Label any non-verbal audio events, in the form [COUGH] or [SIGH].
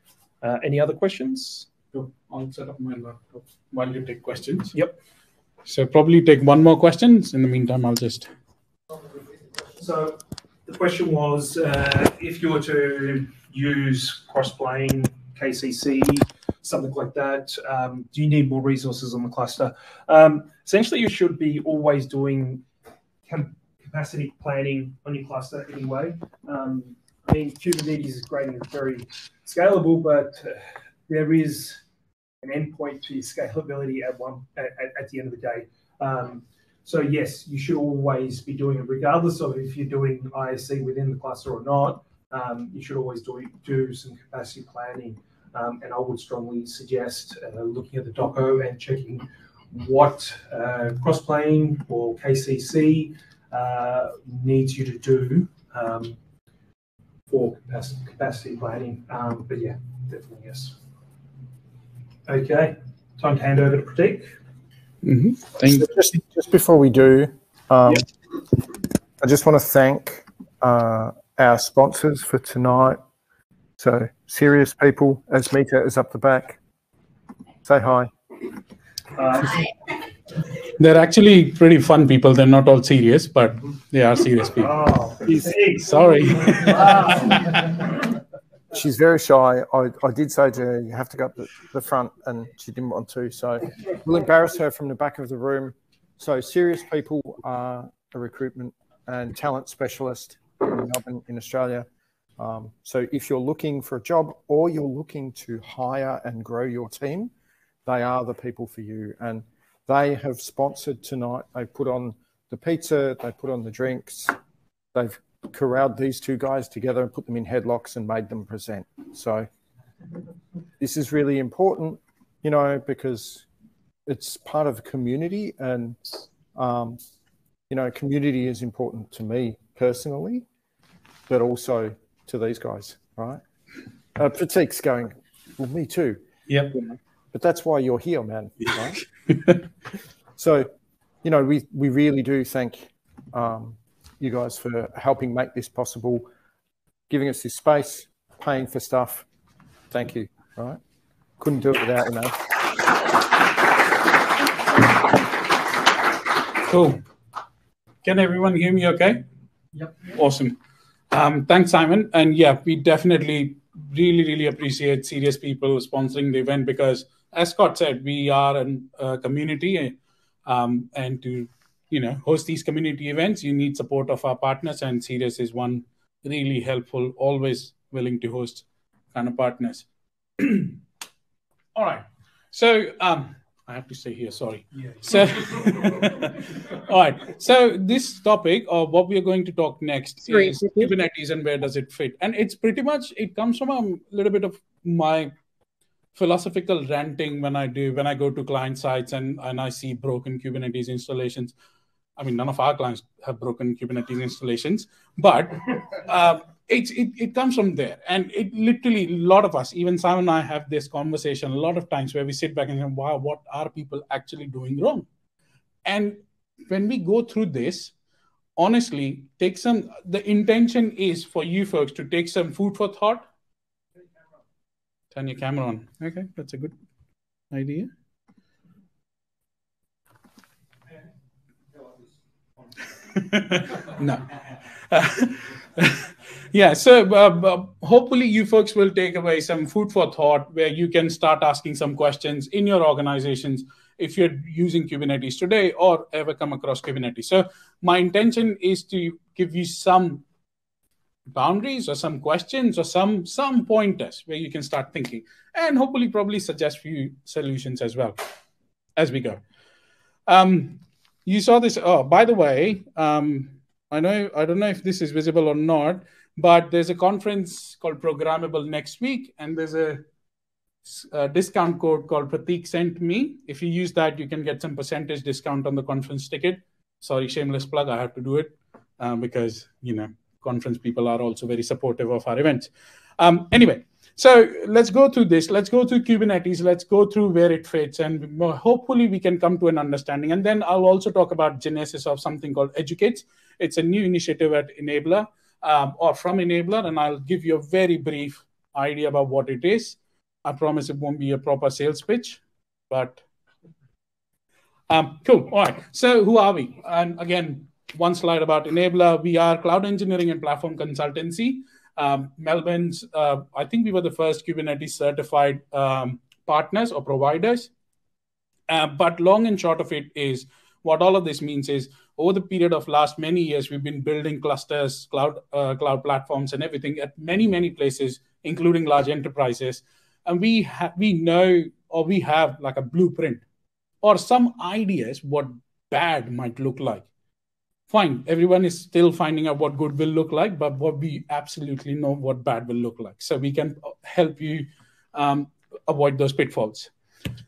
Uh, any other questions? I'll set up my laptop while you take questions. Yep. So probably take one more questions. In the meantime, I'll just. So the question was, uh, if you were to use Crossplane KCC, something like that, um, do you need more resources on the cluster? Um, essentially, you should be always doing capacity planning on your cluster anyway. Um, I mean, Kubernetes is great and it's very scalable, but there is an endpoint to your scalability at one at, at the end of the day. Um, so yes, you should always be doing it, regardless of if you're doing ISE within the cluster or not. Um, you should always do do some capacity planning, um, and I would strongly suggest uh, looking at the doco and checking what uh, Crossplane or KCC uh, needs you to do um, for capacity, capacity planning. Um, but yeah, definitely yes. Okay, time to hand over to Prateek. Mm-hmm. So just, just before we do, um, yep. I just want to thank uh, our sponsors for tonight. So, Sirius People, as Asmita is up the back. Say hi. Hi. They're actually pretty fun people. They're not all serious, but they are serious people. Oh, Sorry. [LAUGHS] She's very shy. I, I did say to her, you have to go up the, the front, and she didn't want to. So we'll embarrass her from the back of the room. So, Sirius People are a recruitment and talent specialist in Melbourne, in Australia. Um, so, if you're looking for a job or you're looking to hire and grow your team, they are the people for you. And they have sponsored tonight. They put on the pizza, they put on the drinks, they've corralled these two guys together and put them in headlocks and made them present. So this is really important, you know, because it's part of a community and, um, you know, community is important to me personally, but also to these guys, right? Uh, Prateek's going, well, me too. Yep. But that's why you're here, man. [LAUGHS] Right? so, you know, we, we really do thank um, you guys for helping make this possible, giving us this space, paying for stuff. Thank you. Right? Couldn't do it without you, man. Cool. Can everyone hear me okay? Yep. Awesome. Um, thanks, Simon. And yeah, we definitely really, really appreciate Sirius People sponsoring the event because, as Scott said, we are a community, um, and to you know host these community events, you need support of our partners, and Sirius is one really helpful, always willing to host kind of partners. [CLEARS THROAT] All right. So um, I have to stay here. Sorry. Yeah. So, [LAUGHS] all right. So this topic of what we are going to talk next Sorry. is Kubernetes and where does it fit? And it's pretty much it comes from a little bit of my philosophical ranting when I do when I go to client sites and and I see broken Kubernetes installations. I mean, none of our clients have broken Kubernetes installations, but uh, it's it, it comes from there. And it literally, a lot of us, even Simon and I, have this conversation a lot of times where we sit back and say, wow, what are people actually doing wrong? And when we go through this, honestly, take some, the intention is for you folks to take some food for thought. Turn your camera on. Okay, that's a good idea. No. [LAUGHS] yeah, so uh, hopefully you folks will take away some food for thought where you can start asking some questions in your organizations if you're using Kubernetes today or ever come across Kubernetes. So my intention is to give you some boundaries or some questions or some some pointers where you can start thinking and hopefully probably suggest few solutions as well as we go. Um, you saw this. Oh, by the way, um, I know I don't know if this is visible or not, but there's a conference called Programmable next week, and there's a, a discount code called Prateek sent me. If you use that, you can get some percentage discount on the conference ticket. Sorry, shameless plug. I have to do it um, because you know conference people are also very supportive of our events. Um, anyway, so let's go through this. Let's go through Kubernetes. Let's go through where it fits, and hopefully we can come to an understanding. And then I'll also talk about genesis of something called Educates. It's a new initiative at Innablr um, or from Innablr, and I'll give you a very brief idea about what it is. I promise it won't be a proper sales pitch, but um, cool. All right. So who are we? And again, one slide about Innablr. We are cloud engineering and platform consultancy. Um, Melbourne's, uh, I think we were the first Kubernetes certified um, partners or providers. Uh, but long and short of it is what all of this means is over the period of last many years, we've been building clusters, cloud uh, cloud platforms, and everything at many many places, including large enterprises. And we ha- we know or we have like a blueprint or some ideas what bad might look like fine. Everyone is still finding out what good will look like but what we absolutely know what bad will look like. So we can help you um, avoid those pitfalls.